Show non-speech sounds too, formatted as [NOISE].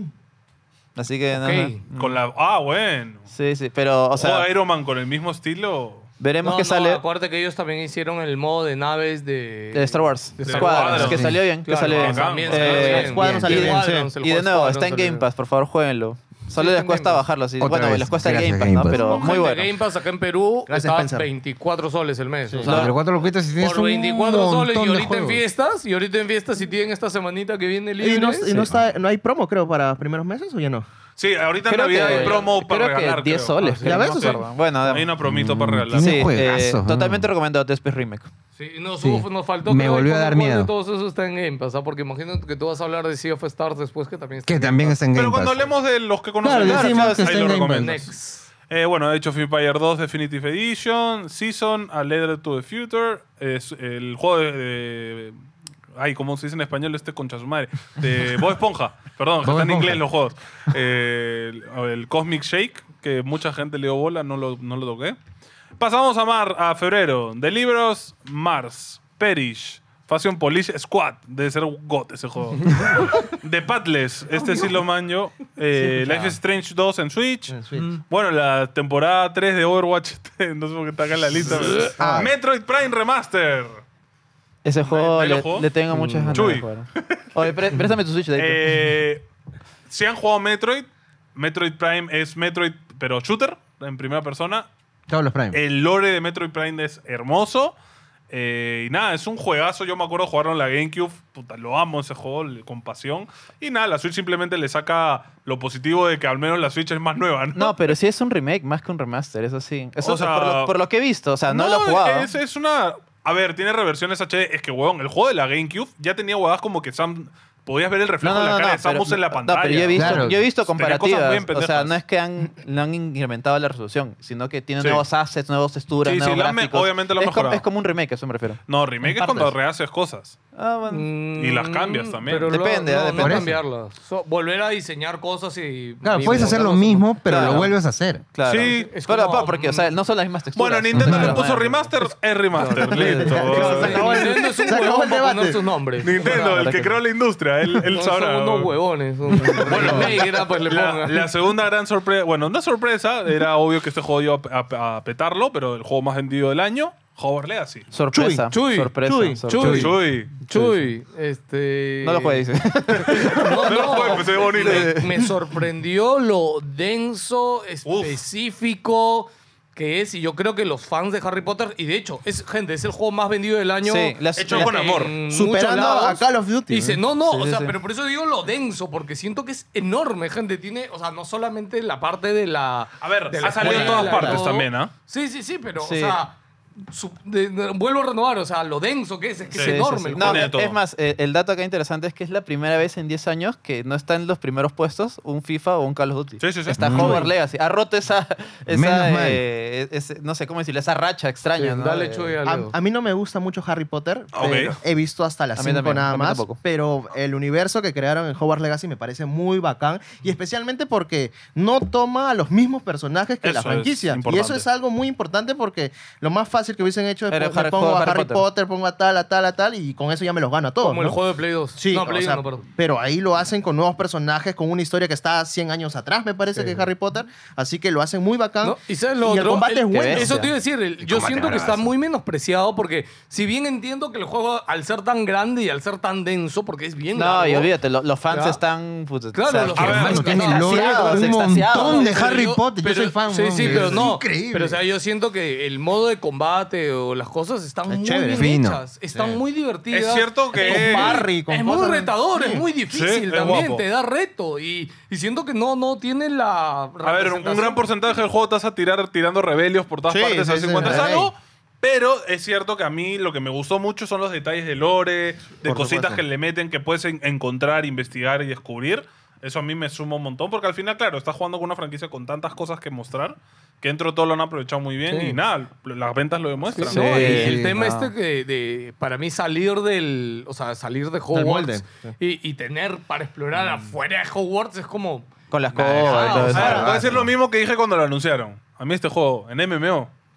Así que no, Ok. no. Con la, ah, bueno. Sí, sí, pero, o sea, Juega Iron Man con el mismo estilo. veremos No, que no, sale Acuérdate que ellos también hicieron el modo de naves de. de Star Wars. de Star Squadrons, Wars, que sí. salió bien, Claro, ah, que salió bien. Squadrons Eh, salió bien. Squadrons salió bien, Squadrons, el Y de juego nuevo, está Squadrons en salió Game bien. Pass, por favor, jueguenlo. Solo está les en cuesta Game Pass. bajarlo, sí. Otra Bueno, vez, les cuesta el gracias, Game Pass, Game ¿no? Pass. Pero Como muy gente, bueno. Game Pass acá en Perú Gracias, estaba Spencer. 24 soles el mes. o sea, No, pero cuatro loquitas y tienes por 24 un soles y montón de ahorita en juegos. fiestas. Y ahorita en fiestas, si tienen esta semanita que viene libre. Y no, y no está, no hay promo, creo, para primeros meses o ya no. Sí, ahorita en Navidad hay promo para creo regalar. que 10 creo. soles. Ah, sí. creo, ¿Ya no ves? me O sea, acuerdo. Bueno, Mm, Hay una promito para regalar. Tiene sí, eh, juegazos, ¿no? totalmente recomendado Dead Space Remake. Sí, no, su- Sí. nos faltó. Me creo, volvió a como dar cuál de miedo. Todos esos están en Game Pass, ¿ah? porque imagino que tú vas a hablar de Sea of Stars después que también está Que en Game también Pass. está en Pero Game cuando Pass. hablemos de los que conocen, Claro, decimos que ahí lo está en Game Pass. recomiendas. Next. Eh, bueno, de hecho, Free Fire 2 Definitive Edition, Season, A Letter to the Future, es el juego de... de- ay, ¿cómo se dice en español este concha su madre? De [LAUGHS] Bob Esponja. Perdón, que Bob está en Esponja. inglés los juegos. Eh, el, el Cosmic Shake, que mucha gente le dio bola, no lo, no lo toqué. Pasamos a, mar, a febrero. De libros, Mars, Perish, Fashion Police Squad. Debe ser un got ese [LAUGHS] juego. The Pathless, este sí lo manjo. Eh, Life is Strange 2 en Switch. Mm. Bueno, la temporada 3 de Overwatch, [LAUGHS] este, no sé por qué está acá en la lista. [LAUGHS] pero- Ah. Metroid Prime Remaster. Ese juego nadie lo le, jugó? le tengo muchas ganas Chuy. de jugar. Oye, pré- préstame tu Switch, Dave. Eh, si han jugado Metroid, Metroid Prime es Metroid, pero shooter, en primera persona. Chao, los Prime. El lore de Metroid Prime es hermoso. Eh, y nada, es un juegazo. Yo me acuerdo jugarlo en la GameCube. Puta, lo amo ese juego le- con pasión. Y nada, la Switch simplemente le saca lo positivo de que al menos la Switch es más nueva, ¿no? No, pero sí es un remake más que un remaster, eso sí. Eso O sea- por, lo, por lo que he visto, o sea, no, lo he jugado. Es, es una. A ver, tiene reversiones HD. Es que, weón, el juego de la GamCube ya tenía huevadas como que Sam. Podías ver el reflejo de la cara de Samus en la no, pantalla. pero yo he visto, Claro. yo he visto Tenía cosas muy comparativas. O sea, pendejas. no es que han, no han incrementado la resolución, sino que tienen Sí. nuevos assets, nuevas texturas, Sí, sí, nuevos la han me- gráficos. obviamente lo han es, como, mejorado. es como un remake, a eso me refiero. No, remake es cuando partes. rehaces cosas. Ah, bueno. Y las cambias también. Mm, Pero luego- Depende, ¿eh? no, ah, no depende. cambiarlas. So- volver a diseñar cosas y. Claro, y puedes hacer lo volverlas a- mismo, pero Claro. lo vuelves a hacer. Claro. Sí. Pero, Es como- pa, porque, o sea, no son las mismas texturas. Bueno, Nintendo le Claro. puso remaster, es [LAUGHS] remaster. [LAUGHS] Listo. Claro, weón. sí, Nintendo es un Se acabó el huevón para debate. poner sus nombres. Nintendo, el que creó la industria, él, él No, sabrá. Son unos weón. [LAUGHS] huevones. son- Bueno, Negra, pues le la, pongan. la segunda gran sorpresa, bueno, no sorpresa, era obvio que este juego iba a, a- a petarlo, pero el juego más vendido del año, Hogwarts Legacy. Sorpresa. Chuy, Chuy, sorpresa. Chuy, sorpresa. Chuy. Chuy. Chuy, este. No lo juegues, dice. No, No lo juegues, pero se ve bonito. Me, me sorprendió lo denso, específico que es. Y yo creo que los fans de Harry Potter. Y de hecho, es, gente, es el juego más vendido del año. [LAUGHS] Sí, las- Hecho las- con amor. en Superando muchos lados. a Call of Duty. ¿eh? Dice, no, no, Sí, o sí, sea, sí. pero por eso digo lo denso, porque siento que es enorme, gente. Tiene, o sea, no solamente la parte de la. A ver, de la ha salido en escuela, todas partes todo. también, ¿ah? Sí, sí, sí, pero, Sí. o sea, su- de- de- vuelvo a renovar, o sea, lo denso que es, es que Sí, es Sí, sí, enorme. sí. el No, juego. Tiene es- todo. es más, eh, el dato acá interesante es que es la primera vez en 10 años que no está en los primeros puestos un FIFA o un Call of Duty. Sí, sí, sí. Está Mm. Hogwarts Legacy. Ha roto esa, Menos esa mal. eh, ese- no sé cómo decirlo, esa racha Sí, extraña. ¿no? Dale, De- Ah, Chuy, a A, Leo. a mí no me gusta mucho Harry Potter. Ok. pero He visto hasta las A mí 5 también, a nada mí más. tampoco. Pero el universo que crearon en Hogwarts Legacy me parece muy bacán. Y especialmente porque no toma a los mismos personajes que la Eso es franquicia. y importante. eso es algo muy importante porque lo más fácil que hubiesen hecho es Era po- Harry- le pongo a Harry Harry, Potter. Potter. pongo a tal, a tal, a tal. Y con eso ya me los gano a todos. Como el ¿no? juego de Play 2. Sí, no, o Play sea, 1, perdón. pero ahí lo hacen con nuevos personajes, con una historia que está 100 años atrás, me parece, que es Harry Potter. Así que lo hacen muy bacán. ¿No? Y sabes lo Y el otro, combate es El- bueno. Eso te iba a decir, el- yo siento que está muy menospreciado porque si bien entiendo que el juego al ser tan grande y al ser tan denso, porque es bien No, largo, y olvídate, lo- los fans Ya. están. pues, puta, Claro, o sea, los que- fans Hermano, están tiene lore extasiados, un extasiados. montón de Pero Harry yo- Potter. Yo pero- soy fan. Sí, sí, weón. pero Es no. Increíble. Pero o sea, yo siento que el modo de combate o las cosas están Es muy chévere. bien Fino. hechas, están Sí. muy divertidas. Es cierto que- Con Barry, con es muy cosas- retador, Sí. es muy Sí, difícil es también, guapo. te da reto y, y siento que no, no tiene la... A ver, un- un gran representación. porcentaje del juego estás a tirar tirando rebelios por todas Sí, partes, sí, a ver si sí, encuentras sí. algo. Pero es cierto que a mí lo que me gustó mucho son los detalles de lore, de Por cositas supuesto. que le meten que puedes en- encontrar, investigar y descubrir. Eso a mí me suma un montón, porque al final, claro, estás jugando con una franquicia con tantas cosas que mostrar, que dentro de todo lo han aprovechado muy bien Sí. y nada, las ventas lo demuestran. No, ¿no? y Sí, el tema no. este que de, para mí salir del, o sea, salir de molde, Hogwarts sí. y, y tener para explorar afuera de Hogwarts es como... Con las Nada, cosas y todo o eso. sea, Ahora, voy Ah, a decir lo mismo que dije cuando lo anunciaron. A mí este juego, en MMO,